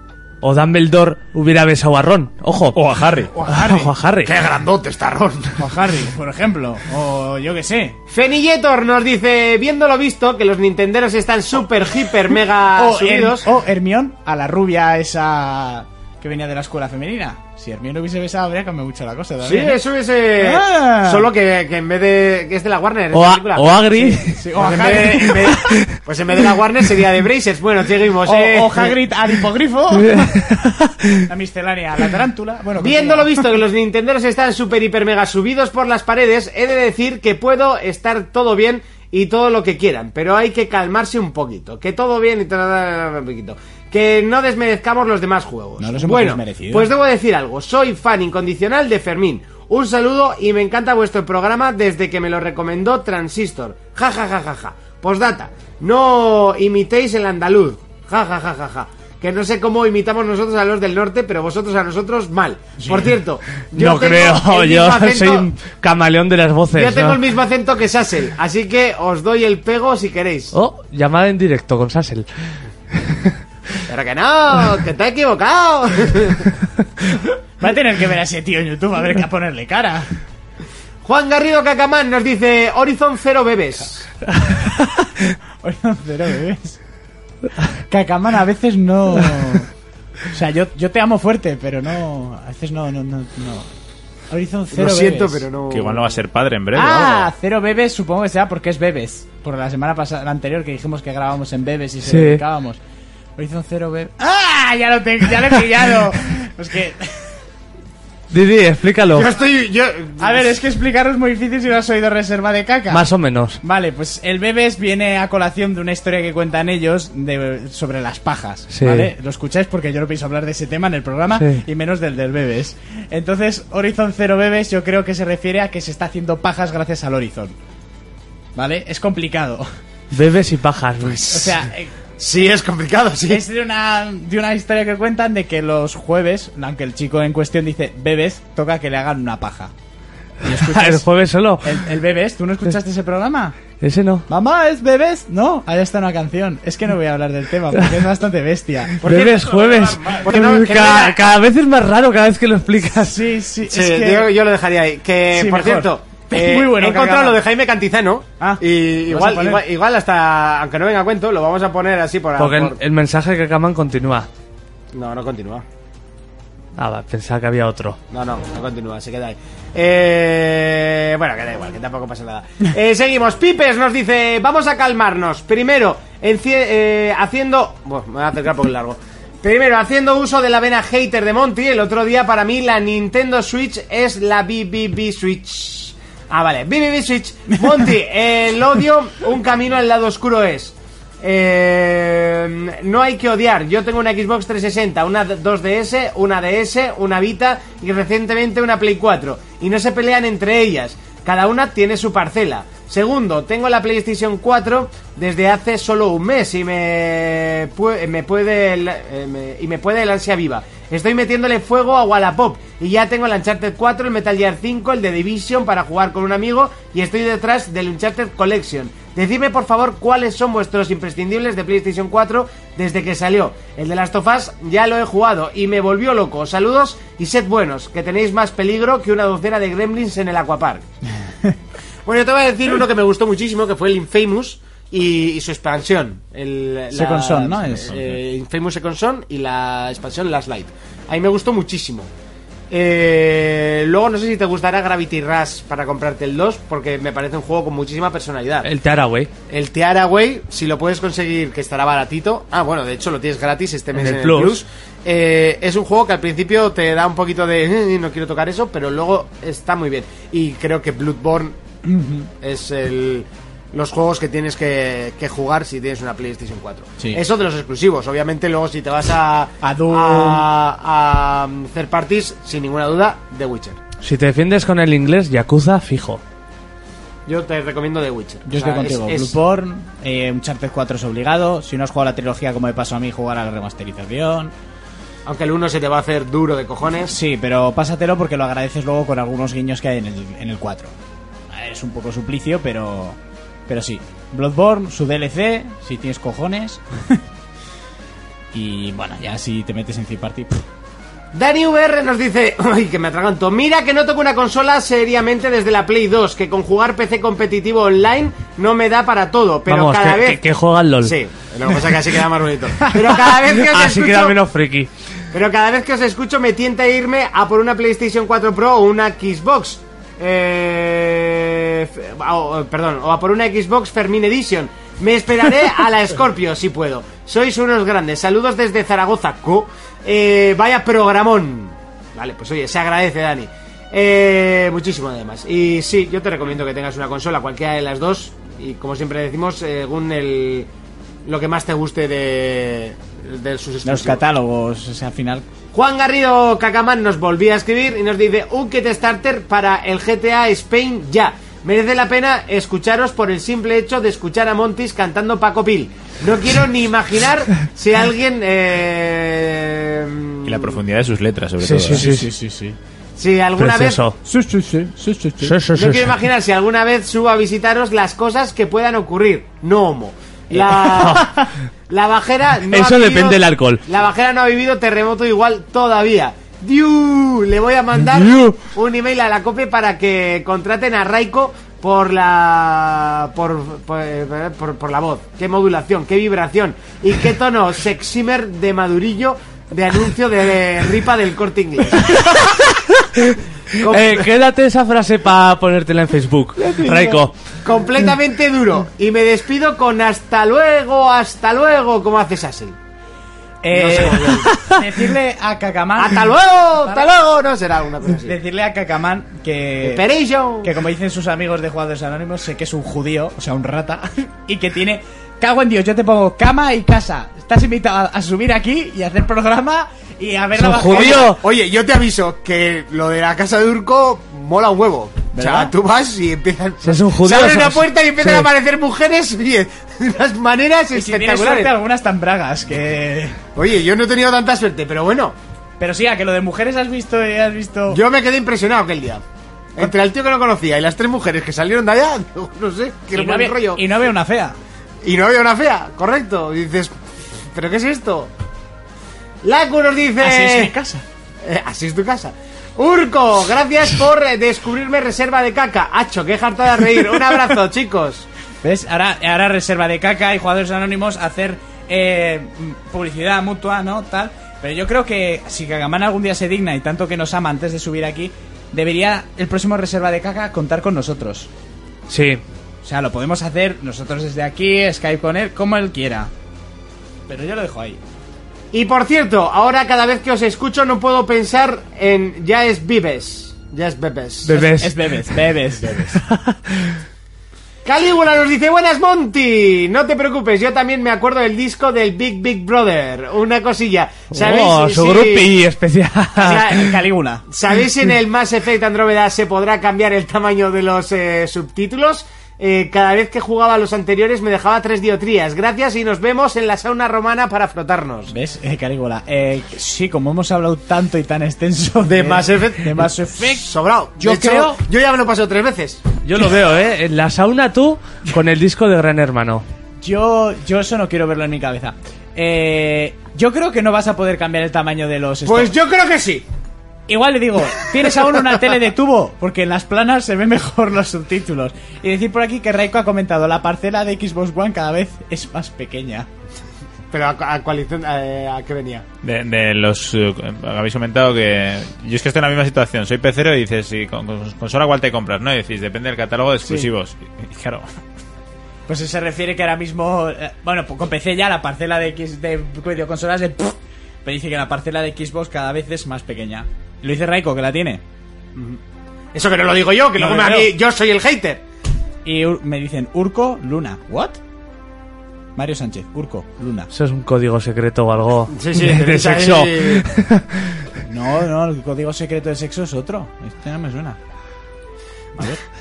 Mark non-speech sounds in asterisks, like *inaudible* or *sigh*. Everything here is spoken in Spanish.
O Dumbledore hubiera besado a Ron. Ojo. O a Harry. *laughs* O a Ah, Harry. grandote está Ron! O a Harry, por ejemplo. O yo qué sé. Fenilletor nos dice, viendo lo visto, que los nintenderos están súper, hiper, mega O, Her- Ah, subidos. o Hermión a la rubia esa que venía de la escuela femenina. Si Hermión hubiese besado, habría cambiado mucho la cosa Sí, también. eso es... eh, Ah. Solo que, que en vez de... que es de la Warner. es O, de a, película. o Agri. *laughs* Sí, o, Pues, en a vez de, Hagrid, en vez- pues en vez de la Warner sería de Brazers. Bueno, seguimos. eh. o, o Hagrid al hipogrifo. la miscelánea, la tarántula. Bueno, Viendo lo continúa. visto que los Nintenderos están super hiper mega subidos por las paredes, he de decir que puedo estar todo bien y todo lo que quieran, pero hay que calmarse un poquito, que todo bien y todo un poquito. Que no desmerezcamos los demás juegos. No los hemos bueno, desmerecido. pues debo decir algo, soy fan incondicional de Fermín. Un saludo y me encanta vuestro programa desde que me lo recomendó Transistor. Ja ja ja ja ja. Postdata, no imitéis el andaluz. Ja ja ja ja ja. Que no sé cómo imitamos nosotros a los del norte, pero vosotros a nosotros mal. Por *laughs* cierto, yo no tengo creo, el yo mismo acento- soy un camaleón de las voces. yo tengo ¿no? el mismo acento que Sassel, así que os doy el pego si queréis. Oh, llamada en directo con Sassel. Pero que no, que te he *laughs* equivocado. Va a tener que ver a ese tío en YouTube a ver qué a ponerle cara. Juan Garrido Cacamán nos dice Horizon Zero Bebes. Hoy no cero bebés. Cacaman a veces no. O sea, yo, yo te amo fuerte, pero no. A veces no, no, no. no. Horizon cero Lo siento, bebés. pero no. Que igual no va a ser padre en breve. Ah, cero bebés supongo que sea porque es bebés. Por la semana pasada, la anterior que dijimos que grabábamos en bebés y Sí. se dedicábamos. Horizon cero bebés. ¡Ah! Ya lo, tengo, ya lo he pillado. es que. Didi, explícalo. Yo estoy. Yo, A ver, es que explicaros es muy difícil si no has oído reserva de caca. Más o menos. Vale, pues el Bebes viene a colación de una historia que cuentan ellos de, sobre las pajas. Sí. ¿Vale? Lo escucháis porque yo no pienso hablar de ese tema en el programa Sí. y menos del del Bebes. Entonces, Horizon Zero Bebes yo creo que se refiere a que se está haciendo pajas gracias al Horizon. ¿Vale? Es complicado. *laughs* O Bebes y pajas. sea, eh, Sí, es complicado, sí. es de una, de una historia que cuentan de que los jueves, aunque el chico en cuestión dice Bebes, toca que le hagan una paja. *laughs* Y escuchas- Ah, el jueves solo. el- el Bebes, ¿tú no escuchaste ese programa? Ese no. Mamá, ¿es bebés? No, ahí está una canción. Es que no voy a hablar del tema porque es bastante bestia. *laughs* Bebes, jueves. Porque no- que no cada, era- cada vez es más raro cada vez que lo explicas. *laughs* Sí, sí, Sí, es que... Eh, yo, yo lo dejaría ahí. Que, Sí, por mejor. cierto, *laughs* eh, Muy bueno, he encontrado Cacama. lo de Jaime Cantizano. Ah, y ¿lo vas a igual, poner? igual, igual hasta, aunque no venga a cuento, lo vamos a poner así por... Porque el, Ah, por- el mensaje que acaban continúa. No, no continúa. Ah, va, pensaba que había otro. No, no, no continúa, se queda ahí. Eh, bueno, que da igual, que tampoco pasa nada. Eh, seguimos. Pipes nos dice, vamos a calmarnos. Primero, enci- eh, haciendo... Bueno, me voy a acercar porque es largo. Primero, haciendo uso de la vena hater de Monty, el otro día para mí la Nintendo Switch es la BBB Switch. Ah, vale, BBB Switch. Monty, el odio, un camino al lado oscuro es. Eh, no hay que odiar. Yo tengo una Xbox 360, una 2DS, una DS, una Vita y recientemente una Play 4. Y no se pelean entre ellas. Cada una tiene su parcela. Segundo, tengo la PlayStation 4 desde hace solo un mes y me, pue- me puede el, eh, me- y me puede el ansia viva. Estoy metiéndole fuego a Wallapop y ya tengo el Uncharted 4, el Metal Gear 5, el The Division para jugar con un amigo y estoy detrás del Uncharted Collection. Decidme por favor cuáles son vuestros imprescindibles de PlayStation 4 desde que salió. El de Last of Us ya lo he jugado y me volvió loco. Saludos y sed buenos, que tenéis más peligro que una docena de gremlins en el *laughs* Aquapark. Bueno, yo te voy a decir uno que me gustó muchísimo, que fue el Infamous y, y su expansión. El, Second Son, ¿no? Es- eh, Infamous Second Son y la expansión Last Light. A mí me gustó muchísimo. Eh, luego no sé si te gustará Gravity Rush para comprarte el 2, porque me parece un juego con muchísima personalidad. El Tearaway. El Teara, güey, si lo puedes conseguir, que estará baratito. Ah, bueno, de hecho lo tienes gratis este mes en el el Plus. Plus. Eh, es un juego que al principio te da un poquito de "Eh, no quiero tocar eso, pero luego está muy bien. Y creo que Bloodborne es el los juegos que tienes que, que jugar si tienes una PlayStation 4. Eso de los exclusivos. Obviamente, luego si te vas a A Doom. a, a, mm, third parties, sin ninguna duda, The Witcher. Si te defiendes con el inglés, Yakuza, fijo. Yo te recomiendo The Witcher. O sea, Yo Ah, estoy es- contigo. es- Blueborn, eh, Uncharted 4 es obligado. Si no has jugado la trilogía, como me pasó a mí, jugar a la remasterización. aunque el uno se te va a hacer duro de cojones. Sí, pero pásatelo porque lo agradeces luego con algunos guiños que hay en el, en el 4. Es un poco suplicio, pero, pero sí. Bloodborne, su DLC, si tienes cojones. *laughs* y bueno, ya si te metes en C-Party. Dani VR nos dice, ay, que me atraganto, mira que no toco una consola seriamente desde la Play 2, que con jugar PC competitivo online no me da para todo, pero Vamos, cada que, vez... que- que juega al LOL. Sí, lo que pasa es que así queda más *laughs* bonito. Pero cada vez que os Así escucho- queda menos friki. pero cada vez que os escucho me tienta irme a por una PlayStation 4 Pro o una Xbox. Eh, f- o- o- perdón, o a por una Xbox Fermin Edition. Me esperaré a la Scorpio si puedo. Sois unos grandes. Saludos desde Zaragoza. co. Eh, vaya programón. Vale, pues oye, se agradece, Dani. Eh, muchísimo además. Y sí, yo te recomiendo que tengas una consola, cualquiera de las dos. Y como siempre decimos, según el, lo que más te guste de, de sus Los exclusivos. catálogos, o sea, al final. Juan Garrido Cacamán nos volvía a escribir y nos dice un kit starter para el GTA Spain ya. Merece la pena escucharos por el simple hecho de escuchar a Montis cantando Paco Pil. No quiero ni imaginar si alguien... eh, Y la profundidad de sus letras, sobre todo. ¿eh? sí, sí, sí. Si alguna Precioso. Sí, sí, sí, sí, Sí, sí, sí. sí, vez... sí, No sí. quiero imaginar si alguna vez subo a visitaros las cosas que puedan ocurrir. No homo. *laughs* La... La bajera no Eso ha vivido- depende del alcohol. La bajera no ha vivido terremoto igual todavía. ¡Diu! Le voy a mandar ¡Diu! un email a la COPE para que contraten a Raiko por la por, por, por- por la voz. Qué modulación, qué vibración y qué tono seximer de madurillo de anuncio de, ripa del corte inglés. Com- Eh, quédate esa frase para ponértela en Facebook. Raiko. completamente duro. Y me despido con hasta luego, hasta luego, como haces así. Eh, *laughs* decirle a Cacamán. Hasta luego, hasta luego, no será una cosa así. Decirle a Cacamán que. Esperation. Que como dicen sus amigos de Jugadores Anónimos, sé que es un judío, o sea, un rata, *laughs* y que tiene... Cago en Dios, yo te pongo cama y casa. Estás invitado a, a subir aquí y a hacer programa y a ver la un bajada. judío. Oye, yo te aviso que lo de la casa de Urco mola un huevo. O ¿Verdad? sea, tú vas y empiezan. Si es un judío, se abre es- una puerta y empiezan sí. a aparecer mujeres y de unas maneras Y si tienes espectaculares. suerte, algunas tan bragas que... Oye, yo no he tenido tanta suerte, pero bueno, Pero sí, a que lo de mujeres has visto y has visto... yo me quedé impresionado aquel día. Entre el tío que no conocía y las tres mujeres que salieron de allá, *laughs* no sé, que y, no buen había, rollo. y no había una fea. Y no había una fea, correcto. Y dices, ¿pero qué es esto? Laku nos dice. Así es mi casa. Eh, así es tu casa. Urco, gracias por eh, descubrirme reserva de caca. Hacho, qué harta de reír. Un *laughs* abrazo, chicos. ¿Ves? Ahora, ahora reserva de caca y jugadores anónimos hacer eh, m- publicidad mutua, ¿no? Tal. Pero yo creo que si Kagamán algún día se digna y tanto que nos ama antes de subir aquí, debería el próximo reserva de caca contar con nosotros. Sí. O sea, lo podemos hacer nosotros desde aquí, Skype con él, como él quiera. Pero yo lo dejo ahí. Y por cierto, ahora cada vez que os escucho no puedo pensar en ya es vives. Ya es bebes. *laughs* Bebés. *laughs* Es bebés, bebés, bebés. Calígula nos dice, buenas Monty, no te preocupes, yo también me acuerdo del disco del Big Big Brother, una cosilla. ¿Sabéis Oh, su si- *laughs* grupi especial. Sa- Calígula. ¿Sabéis si en el Mass Effect Andrómeda se podrá cambiar el tamaño de los eh, subtítulos? Eh, cada vez que jugaba a los anteriores me dejaba tres diotrías. Gracias y nos vemos en la sauna romana para frotarnos. ¿Ves? Eh, Calígula. Eh, sí, como hemos hablado tanto y tan extenso Eh, De Mass Effect. de Mass Effect, Sobrado. Yo De hecho, creo- Yo ya me lo paso tres veces. Yo lo veo, ¿eh? En la sauna tú con el disco de Gran Hermano. yo, yo eso no quiero verlo en mi cabeza. Eh, yo creo que no vas a poder cambiar el tamaño de los... Pues yo creo que sí. Igual le digo, tienes aún una tele de tubo, porque en las planas se ven mejor los subtítulos. Y decir por aquí que Raiko ha comentado, la parcela de Xbox One cada vez es más pequeña. Pero a, a coalición- eh, ¿a qué venía? De, de los. eh, habéis comentado que. Yo es que estoy en la misma situación. Soy pecero y dices, ¿y con, con- consola cuál te compras? ¿No? Y decís, depende del catálogo de exclusivos. Y- y claro. *laughs* Pues eso se refiere que ahora mismo, eh, bueno, pues con PC ya la parcela de X de videoconsolas de... Me dice que la parcela de Xbox cada vez es más pequeña. Lo dice Raiko, que la tiene. Eso que no lo digo yo, que No luego lo me- a creo. mí- yo soy el hater. Y Ur- me dicen, Urco, Luna. ¿What? Mario Sánchez, Urco, Luna. Eso es un código secreto o algo Sí, *laughs* sí, de, de sí, sexo. sí. No, no, el código secreto de sexo es otro. Este no me suena.